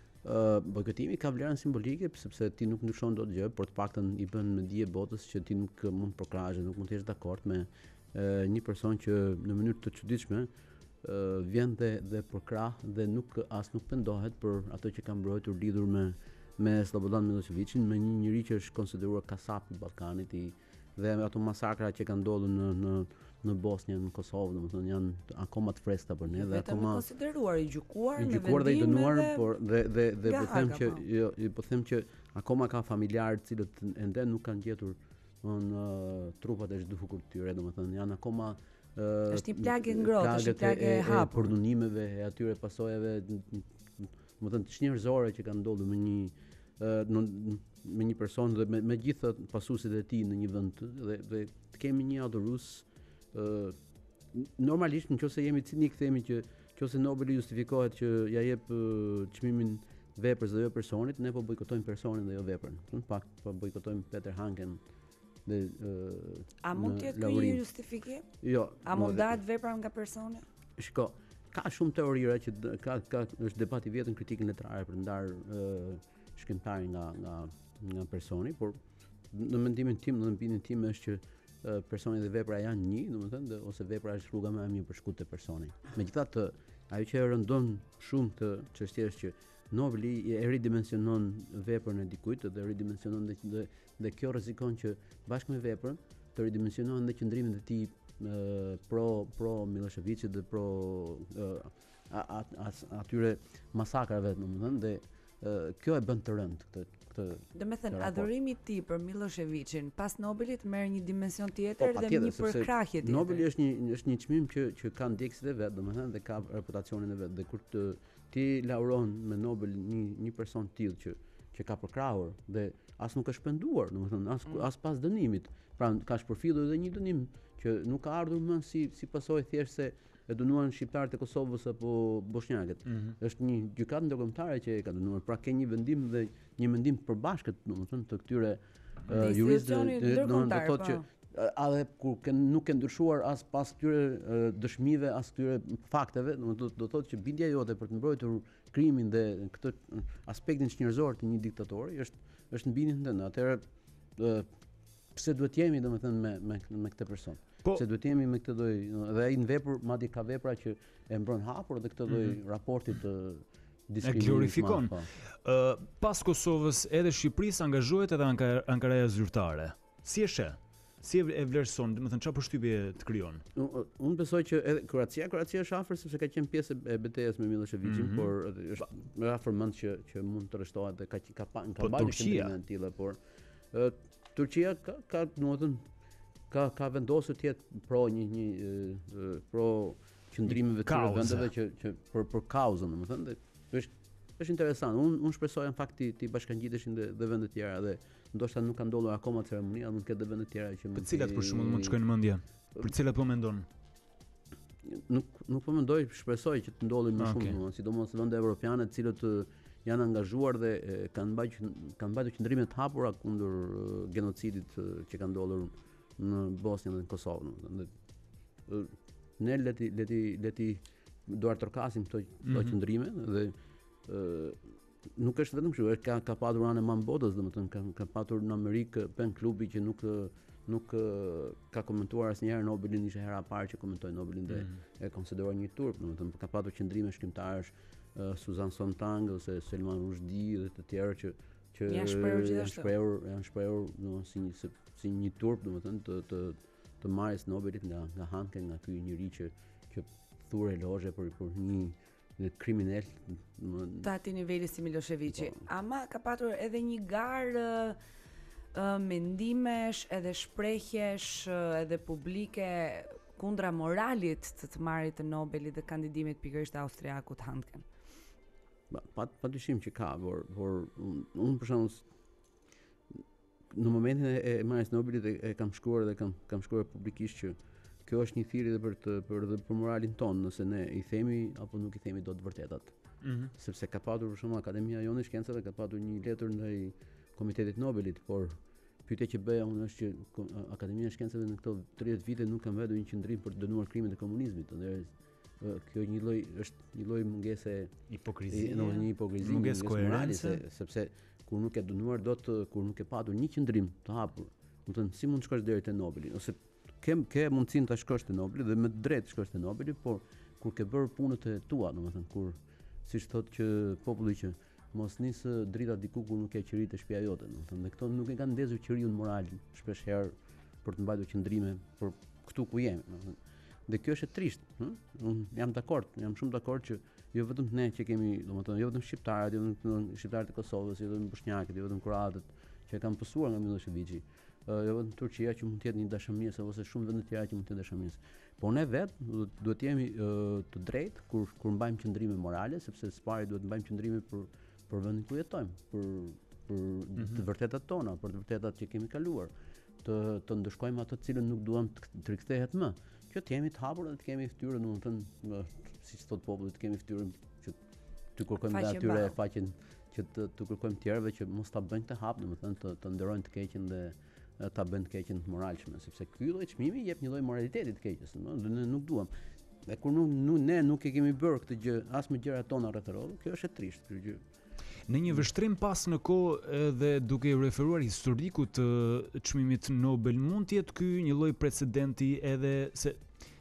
Ë uh, bojkotimi ka vlerën simbolike sepse ti nuk ndryshon dot gjë, por të paktën i bën me dije botës që ti nuk mund ta përkrahësh, nuk mund të jesh dakord me uh, një person që në mënyrë të çuditshme uh, vjen dhe dhe përkrah dhe nuk as nuk pendohet për ato që ka mbrojtur lidhur me me Slobodan Miloševićin, me një njeri që është konsideruar kasap i Ballkanit i Dhe ato masakra që kanë ndodhur në në në Bosnjë, në Kosovë, domethënë janë akoma të freskëta për ne dhe akoma të konsideruar i gjykuar në vendim. I gjykuar dhe i dënuar, por dhe dhe dhe po them që po. jo, i po them që akoma ka familjarë të cilët ende nuk kanë gjetur ë trupat e zhdukur të tyre, domethënë janë akoma është një plagë e ngrohtë, është një plagë e hapur. Përdhunimeve e atyre pasojave Domethënë, të çnjerëzore që kanë ndodhë me një me një person dhe me, me gjithë pasuesit e tij në një vend dhe, dhe të kemi një adhurues normalisht në qoftë se jemi cinik themi që qoftë se Nobeli justifikohet që ia jep çmimin veprës dhe jo personit, ne po bojkotojmë personin dhe jo veprën. Ne pra po bojkotojmë Peter Handken në A mund të jetë një justifikim? Jo. A mund të ndahet vepra nga personi? Shiko, ka shumë teori që ka ka është debat i vjetër në kritikën letrare për të ndarë shkrimtarin nga nga nga personi, por në mendimin tim, në mendimin tim është që personi dhe vepra janë një, domethënë dhe ose vepra është rruga më e mirë për të shkuar te personi. Megjithatë, ajo që e rëndon shumë këtë çështje është që Nobeli e ridimensionon veprën e dikujt dhe ridimensionon dhe, dhe Dhe kjo rrezikon që bashkë me veprën të ridimensionohen dhe qëndrimet e tij pro pro Millosheviqit dhe pro atyre masakrave, domethënë dhe kjo e bën të rëndë këtë këtë. Domethënë adhurimi i tij për Millosheviqin pas Nobelit merr një dimension tjetër po, dhe një përkrahje tjetër. Nobeli është një është një çmim që që ka ndjekësit e vet, domethënë dhe ka reputacionin e vet dhe kur të ti lauron me Nobel një një person të tillë që që ka përkrahur dhe as nuk është penduar, domethënë as mm. as pas dënimit. Pra ka shpërfillur edhe një dënim që nuk ka ardhur më si si pasojë thjesht se e dënuan shqiptarët e Kosovës apo boshnjakët. Mm -hmm. Është një gjykatë ndërkombëtare që e ka dënuar. Pra ka një vendim dhe një mendim të përbashkët, domethënë të këtyre uh, juristëve ndërkombëtarë. Do të thotë që a dhe kur ke, nuk ke ndryshuar as pas këtyre dëshmive, as këtyre fakteve, do të do thotë që bindja jote për të mbrojtur krimin dhe këtë aspektin çnjerëzor të një diktatori është është në bindjen tënde. Atëherë pse duhet të jemi domethënë me me me këtë person? Po, pse duhet të jemi me këtë lloj dhe ai në vepër madje ka vepra që e mbron hapur dhe këtë lloj mm -hmm. raporti të e glorifikon. Po. Ë pas Kosovës edhe Shqipërisë angazhohet edhe Ankaraja zyrtare. Si e sheh? Si e vlerëson, domethënë çfarë përshtypje të krijon? Unë besoj që edhe Kroacia, Kroacia është afër sepse ka qenë pjesë e betejës me Millosheviçin, mm -hmm. por është më afër mend që që mund të rreshtohet dhe ka ka pa, ka po, bërë një të tillë, por ë Turqia ka ka domethënë ka ka vendosur të jetë pro një një e, pro qëndrimeve të tyre vendeve që që për për kauzën, domethënë, është është interesant. Unë unë shpresoj në fakt t'i t'i bashkëngjiteshin dhe dhe vende të tjera dhe Ndoshta nuk ka ndodhur akoma ceremonia, mund të ketë vende të tjera që mund të Për cilat për shembull mund të shkojë mendja? Për cilat po mendon? Nuk nuk po mendoj, shpresoj që të ndodhin më ah, shumë, okay. sidomos vende evropiane, të cilët janë angazhuar dhe kanë mbajtur kanë mbajtur qëndrime të hapura kundër genocidit që ka ndodhur në Bosnjë dhe në Kosovë, domethënë. Ne le t'i le t'i le t'i duartrokasim këto këto mm -hmm. qëndrime dhe ë Nuk është vetëm kështu, ka ka patur anembanë botës, domethënë ka ka patur në Amerikë pen klubi që nuk nuk ka komentuar asnjëherë Nobelin, ishte hera e parë që komentoi Nobelin dhe mm. e konsideroi një turp, domethënë ka patur qendrime shkrimtarësh uh, Susan Sontag ose Salman Rushdie dhe të tjerë që që janë shprehur gjithashtu. Janë shprehur, janë shprehur domethënë si një si një turp domethënë të të të marrjes Nobelit nga nga Handke, nga ky njeri që që thur elozhe për për një në kriminal në atij niveli si Milosheviçi. Po. Ama ka patur edhe një garë ë mendimesh, edhe shprehjesh, edhe publike kundra moralit të të marrit të Nobelit dhe kandidimit pikërisht të austriakut Handken. Pa pa dyshim që ka, por por unë un, për shembull Në momentin e marrjes së Nobelit e kam shkruar dhe kam kam shkruar publikisht që kjo është një thirrje për të për dhe për moralin tonë, nëse ne i themi apo nuk i themi dot të vërtetat. Ëh. Mm -hmm. Sepse ka patur për shembull Akademia jonë e Shkencave ka patur një letër ndaj Komitetit Nobelit, por pyetja që bëja unë është që Akademia e Shkencave në këto 30 vite nuk ka mbajtur një qendrim për të dënuar krimet e komunizmit, ndërsa kjo një lloj është një lloj mungese hipokrizie, jo një hipokrizi, mungesë koherence, sepse kur nuk ke dënuar dot kur nuk ke patur një qendrim të hapur, domethënë si mund të shkosh deri te Nobeli, ose ke ke mundësinë të shkosh te Nobeli dhe me të drejtë shkosh te Nobeli, por kur ke bërë punët e tua, domethënë kur siç thotë që populli që Mos ndiz drita diku kur nuk ke qiri te shpia jote, domethënë, dhe këto nuk e kanë ndezur qiriun moral shpesh herë për të mbajtur qëndrime për këtu ku jemi, domethënë. Dhe kjo është e trishtë, ëh? Un jam dakord, jam shumë dakord që jo vetëm ne që kemi, domethënë, jo vetëm shqiptarët, jo vetëm shqiptarët e Kosovës, jo vetëm boshnjakët, jo vetëm kroatët që e kanë pësuar nga Milosheviçi, jo vetëm Turqia që mund të jetë një dashamirëse ose shumë vende të tjera që mund të jetë dashamirëse. Por ne vetë duhet të jemi të drejtë kur kur mbajmë qëndrime morale, sepse së pari duhet të mbajmë qëndrime për për vendin ku jetojmë, për për mm -hmm. të vërtetat tona, për të vërtetat që kemi kaluar, të të ndëshkojmë atë të cilën nuk duam të rikthehet më. Që të jemi të hapur dhe të kemi fytyrën, domethënë, siç thotë populli, të kemi fytyrën që të kërkojmë nga atyre faqen që të të kërkojmë tjerëve që mos ta bëjnë atë hap, domethënë të të nderojnë të keqen dhe ta bëjnë të keqen të moralshme, sepse ky lloj çmimi jep një lloj moraliteti të keqes, domethënë dhe ne nuk duam. Dhe kur nuk, nuk ne nuk e kemi bërë këtë gjë as me gjërat tona rreth e rrotull, kjo është e trishtë kjo gjë. Në një vështrim pas në kohë dhe duke iu referuar historikut të çmimit Nobel, mund të jetë ky një lloj precedenti edhe se